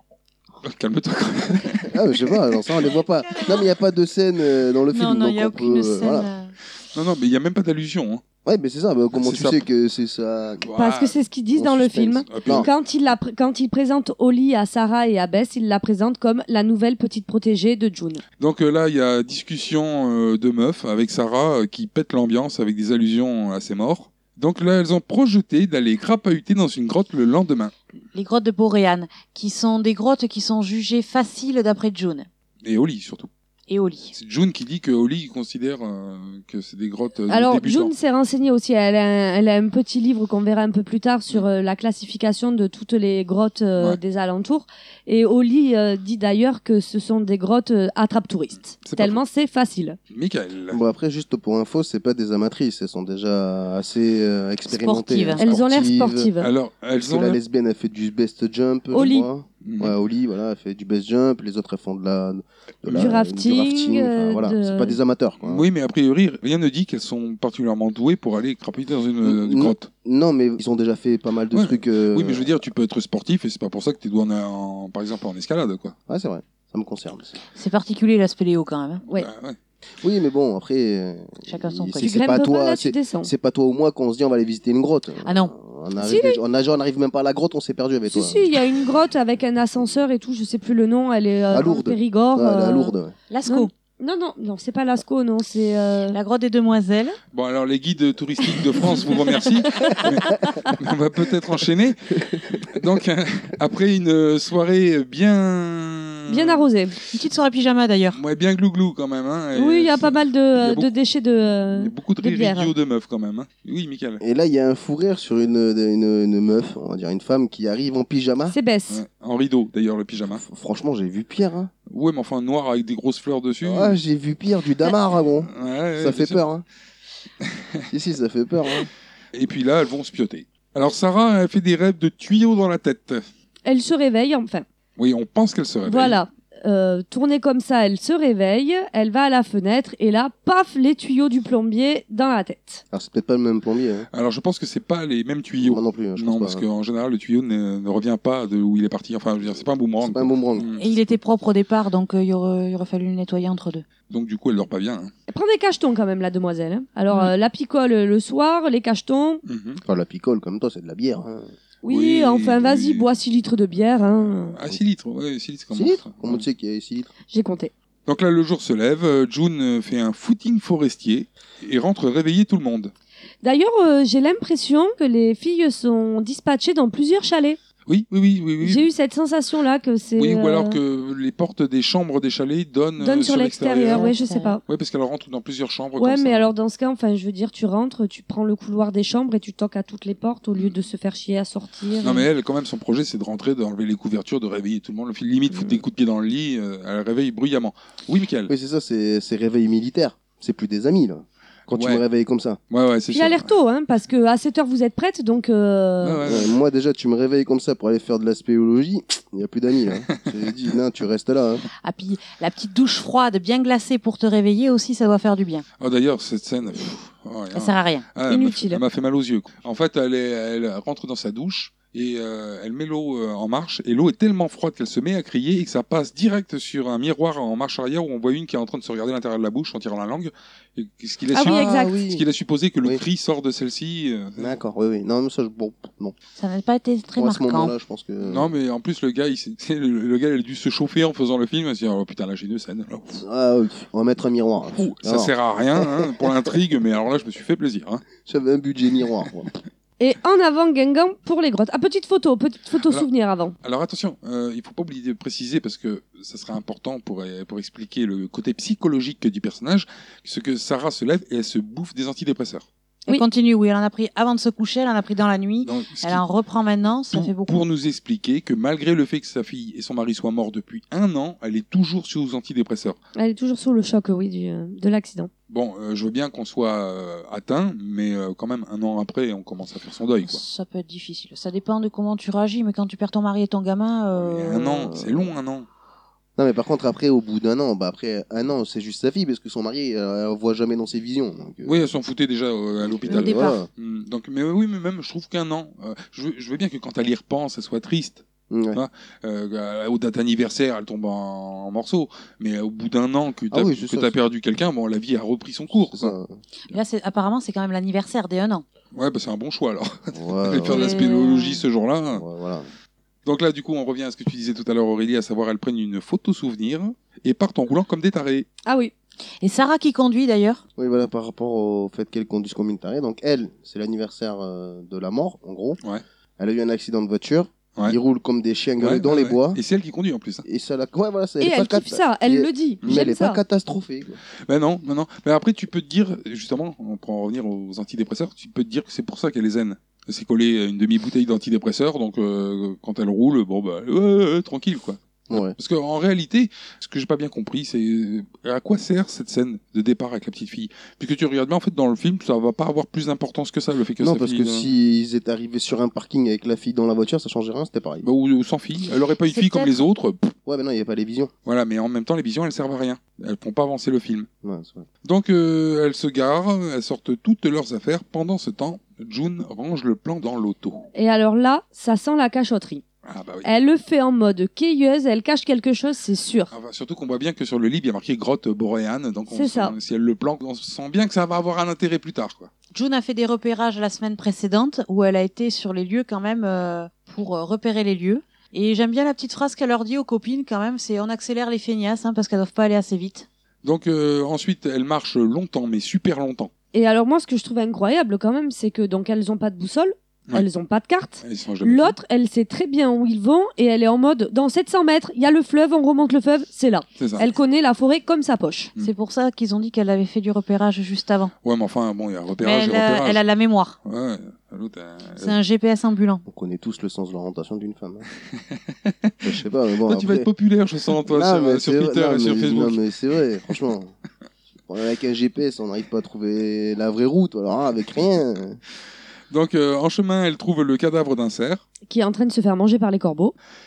Oh, Calme-toi quand même. Ah, mais je sais pas, alors ça, on les voit pas. Non, mais il n'y a pas de scène euh, dans le film. Non, non, donc il n'y a on peut, aucune euh, scène. voilà. euh, Non, non, mais il n'y a même pas d'allusion. hein. Ouais, mais c'est ça. bah, comment C'est tu ça. sais que c'est ça Parce que c'est ce qu'ils disent dans le suspense. film. Ah, puis- Non. Quand il, la pr- quand il présente Oli à Sarah et à Bess, il la présente comme la nouvelle petite protégée de June. Donc euh, là, il y a discussion euh, de meufs avec Sarah euh, qui pète l'ambiance avec des allusions à ses morts. Donc là, elles ont projeté d'aller crapahuter dans une grotte le lendemain. les grottes de Boréane, qui sont des grottes qui sont jugées faciles d'après June. Et Oli, surtout. et Oli. C'est June qui dit que Oli considère euh, que c'est des grottes euh, de Alors, débutants. June s'est renseignée aussi. Elle a, un, elle a un petit livre qu'on verra un peu plus tard sur euh, la classification de toutes les grottes euh, Ouais. des alentours. Et Oli euh, dit d'ailleurs que ce sont des grottes euh, attrape-touristes. C'est pas Tellement c'est facile. Michael. Bon après juste pour info, c'est pas des amatrices, elles sont déjà assez euh, expérimentées. Sportives. Elles ont l'air sportives. Ah, Alors, elles Parce ont que la l'air- lesbienne a fait du best jump, Oli. je crois. Mhm. Ouais, Oli, voilà, elle fait du best jump. Les autres, elles font de la, de la- rafting, enfin, euh, voilà, de- c'est pas des amateurs. Quoi. hein. Oui, mais a priori, rien ne dit qu'elles sont particulièrement douées pour aller crapauder dans une euh, Mm, non. grotte. Non, mais ils ont déjà fait pas mal de Ouais. trucs. euh, Oui, mais je veux dire, tu peux être sportif et c'est pas pour ça que t'es doué en, en- par exemple, en escalade, quoi. Ouais, c'est vrai. Ça me concerne. C'est particulier l'aspect Léo quand même. hein. Ouais. Bah, ouais. Oui, mais bon, après, euh, Chacun son c'est- truc. c'est, tu grimpes pas pas, toi, là, tu c'est, descends. c'est pas toi ou moi qu'on se dit on va aller visiter une grotte. Ah non. On arrive déjà- en nageant, on n'arrive même pas à la grotte, on s'est perdu avec Si, toi. si, il y a une grotte avec un ascenseur et tout, je sais plus le nom, elle est euh, À dans le Lourdes. Périgord. Ouais, elle est à euh, Lourdes. Ah, ouais. Lascaux, Non, non, non, c'est pas Lascaux, non, c'est. euh, Hein la grotte des demoiselles. Bon, alors les guides touristiques de France vous remercient. Mais on va peut-être enchaîner. Donc, euh, après une soirée bien. Bien arrosée. Une petite soirée pyjama d'ailleurs. Ouais, bien glouglou quand même. hein, et Oui, il y a euh, c'est- pas mal de, y a euh, beaucoup- de déchets de. il y euh, a beaucoup de de rires bière. idiots de meufs quand même. hein. Oui, Michael. Et là, il y a un fou rire sur une, une, une meuf, on va dire une femme qui arrive en pyjama. euh, C'est baisse. Ouais, En rideau, d'ailleurs, le pyjama. F- Franchement, j'ai vu pire. Hein. Ouais, mais enfin, noir avec des grosses fleurs dessus. Ah, j'ai vu pire du damar, hein, gros. Ouais, ouais, Ça fait Euh, c'est- peur. Hein. si, si, ça fait peur. Hein. Et puis là, elles vont se pioter. Alors, Sarah, elle fait des rêves de tuyaux dans la tête. Elle se réveille, enfin. Oui, on pense qu'elle se réveille. Voilà. Euh, tournée comme ça, elle se réveille, elle va à la fenêtre et là, paf, les tuyaux du plombier dans la tête. Alors, c'est peut-être pas le même plombier. Hein. Alors, je pense que c'est pas les mêmes tuyaux. Moi non plus, hein, je non, pense parce pas. hein. qu'en général, le tuyau ne, ne revient pas de où il est parti. Enfin, je veux dire, c'est pas un boomerang. C'est pas un boomerang. Mm. Et il était propre au départ, donc euh, il, aurait, il aurait fallu le nettoyer entre deux. Donc, du coup, elle dort pas bien. hein. Elle prend des cachetons quand même, la demoiselle. hein. Alors, Mhm. euh, la picole euh, le soir, les cachetons. Mhm. Enfin, Oh, la picole, comme toi, c'est de la bière. Hein. Oui, Oui, enfin, vas-y, oui. bois 6 litres de bière. hein. Ah, 6 litres. Ouais, 6 litres, Six comment litres on- Comment tu sais qu'il y a 6 litres J'ai compté. Donc là, le jour se lève. euh, June euh, fait un footing forestier et rentre réveiller tout le monde. D'ailleurs, euh, j'ai l'impression que les filles sont dispatchées dans plusieurs chalets. Oui, oui, oui, oui. oui. J'ai eu cette sensation-là que c'est. Oui, ou alors euh, que les portes des chambres des chalets donnent, Donne euh, sur l'extérieur, ouais, je sais pas. Oui, parce qu'elle rentre dans plusieurs chambres. Ouais, comme mais ça. alors dans ce cas, enfin, je veux dire, tu rentres, tu prends le couloir des chambres et tu toques à toutes les portes au lieu de se faire chier à sortir. Non, mais elle, quand même, son projet, c'est de rentrer, d'enlever les couvertures, de réveiller tout le monde. Limite, foutre des coups de pied dans le lit, euh, elle réveille bruyamment. Oui, Michael. Oui, c'est ça, c'est c'est réveil militaire. C'est plus des amis, là. Quand tu Ouais. me réveilles comme ça. Ouais, ouais, c'est Il a sûr. l'air tôt, hein, parce que à 7 heures vous êtes prête, donc. euh, Ouais, ouais, ouais. Ouais, moi, déjà, tu me réveilles comme ça pour aller faire de la spéologie, il n'y a plus d'amis, là. Je t'ai dit, non, tu restes là. hein. Ah, puis la petite douche froide, bien glacée pour te réveiller aussi, ça doit faire du bien. Ah, D'ailleurs, cette scène. pff, oh, Ça sert à rien. Ah, elle m'a Inutile. fait- Elle m'a fait mal aux yeux. quoi. En fait, elle, est- elle rentre dans sa douche et euh, elle met l'eau euh, en marche. Et l'eau est tellement froide qu'elle se met à crier et que ça passe direct sur un miroir en marche arrière où on voit une qui est en train de se regarder à l'intérieur de la bouche en tirant la langue. Et ce qu'il a, Ah su- oui, exact. ce qu'il a supposé que le Oui. cri sort de celle-ci. euh, D'accord, oui, oui. Non, mais ça, je- bon, non. Ça n'a pas été très Moi, à ce marquant. moment-là, je pense que. Non, mais en plus, le gars, il, s'est- le, le gars, il a dû se chauffer en faisant le film. Il s'est dit, oh putain, là, j'ai deux scènes. Alors, pff, Ah, oui, on va mettre un miroir. ouh, ça Alors, sert à rien hein, pour l'intrigue, mais alors là, je me suis fait plaisir. hein. J'avais un budget miroir. moi. Et en avant Guingamp pour les grottes. Ah, petite photo, petite photo Alors- souvenir avant. Alors attention, euh, il faut pas oublier de préciser parce que ça sera important pour euh, pour expliquer le côté psychologique du personnage, ce que Sarah se lève et elle se bouffe des antidépresseurs. Elle Oui. continue, oui, elle en a pris avant de se coucher, elle en a pris dans la nuit, Donc, ce qui- elle en reprend maintenant, ça pour- fait beaucoup. Pour nous expliquer que malgré le fait que sa fille et son mari soient morts depuis un an, elle est toujours sous antidépresseurs. Elle est toujours sous le choc, oui, du, euh, de l'accident. Bon, euh, je veux bien qu'on soit euh, atteint, mais euh, quand même un an après, on commence à faire son deuil. Quoi. Ça peut être difficile. Ça dépend de comment tu réagis, mais quand tu perds ton mari et ton gamin. Mais euh, un an, c'est long hein. un an. Non, mais par contre, après, au bout d'un an, bah après un an, c'est juste sa fille, parce que son mari, euh, elle voit jamais dans ses visions. donc, euh, Oui, elle s'en foutait déjà euh, à l'hôpital. Au départ. voilà. Hmm, Donc, mais oui, mais même, je trouve qu'un an. euh, je, veux, je veux bien que quand elle y repense, elle soit triste. Mm, ouais. euh, aux dates anniversaires, elle tombe en, en morceaux. Mais au bout d'un an que Ah t'as oui, c'est que ça, t'as c'est- perdu quelqu'un, bon, la vie a repris son cours. C'est quoi. ça. Là, c'est- apparemment, c'est quand même l'anniversaire des un an. Ouais, bah, c'est un bon choix alors. Ouais, Aller faire de la ouais. spéléologie ce jour-là. Euh, ouais, voilà. Donc là, du coup, on revient à ce que tu disais tout à l'heure, Aurélie, à savoir, elles prennent une photo souvenir et partent en roulant comme des tarés. Ah oui. Et Sarah qui conduit d'ailleurs. Oui, voilà, par rapport au fait qu'elle conduise comme une tarée. Donc, elle, c'est l'anniversaire euh, de la mort, en gros. Ouais. Elle a eu un accident de voiture. Ouais. Ils roulent comme des chiens gueulés Ouais, dans ouais, les ouais. bois. Et c'est elle qui conduit en plus. hein. Et, ça la. Ouais, voilà, ça, Et est elle pas kiffe cata- ça, elle et- le dit. Mais elle J'aime est pas ça. catastrophée. quoi. Ben non, ben non. Mais après, tu peux te dire, justement, on prend en revenir aux antidépresseurs, tu peux te dire que c'est pour ça qu'elle les aime. Elle s'est collée une demi-bouteille d'antidépresseurs, donc euh, quand elle roule, bon, bah, ouais, ouais, ouais, tranquille, quoi. Ouais. Parce qu'en réalité, ce que j'ai pas bien compris, c'est euh, à quoi sert cette scène de départ avec la petite fille Puisque tu regardes bien, en fait, dans le film, ça va pas avoir plus d'importance que ça, le fait que non, sa parce fille, que euh, s'ils étaient arrivés sur un parking avec la fille dans la voiture, ça changeait rien, c'était pareil. bah, ou, ou sans fille, elle aurait pas eu de C'est fille comme les autres. pff, Ouais, mais non, il n'y avait pas les visions. Voilà, mais en même temps, les visions, elles servent à rien. Elles font pas avancer le film. Ouais, c'est vrai. Donc euh, elles se garent, elles sortent toutes leurs affaires. Pendant ce temps, June range le plan dans l'auto. Et alors là, ça sent la cachotterie. Ah bah oui. Elle le fait en mode queilleuse, elle cache quelque chose, c'est sûr. Ah bah, surtout qu'on voit bien que sur le livre, il y a marqué grotte boréane. Donc on C'est sent- ça. si elle le planque, on sent bien que ça va avoir un intérêt plus tard. Quoi. June a fait des repérages la semaine précédente où elle a été sur les lieux quand même euh, pour euh, repérer les lieux. Et j'aime bien la petite phrase qu'elle leur dit aux copines quand même, c'est on accélère les feignasses hein, parce qu'elles doivent pas aller assez vite. Donc euh, ensuite, elle marche longtemps, mais super longtemps. Et alors moi, ce que je trouve incroyable quand même, c'est que donc elles ont pas de boussole, Ouais. elles ont pas de carte. Elles sont jamais- L'autre, elle sait très bien où ils vont et elle est en mode dans 700 mètres, il y a le fleuve, on remonte le fleuve, c'est là. C'est ça. Elle connaît la forêt comme sa poche. Mm. C'est pour ça qu'ils ont dit qu'elle avait fait du repérage juste avant. Ouais, mais enfin, bon, il y a repérage Mais elle, et a, repérage. elle a la mémoire. Ouais, l'autre, euh, C'est un GPS ambulant. On connaît tous le sens de l'orientation d'une femme. hein. je sais pas, mais bon. Toi, tu vas après- être populaire, je sens, toi, Non, sur, euh, mais sur c'est vrai- Twitter non, et sur mais- Facebook. Non, mais c'est vrai, franchement. Bon, Avec un GPS, on n'arrive pas à trouver la vraie route, alors hein, avec rien. Donc, euh, en chemin, elle trouve le cadavre d'un cerf. qui est en train de se faire manger par les corbeaux.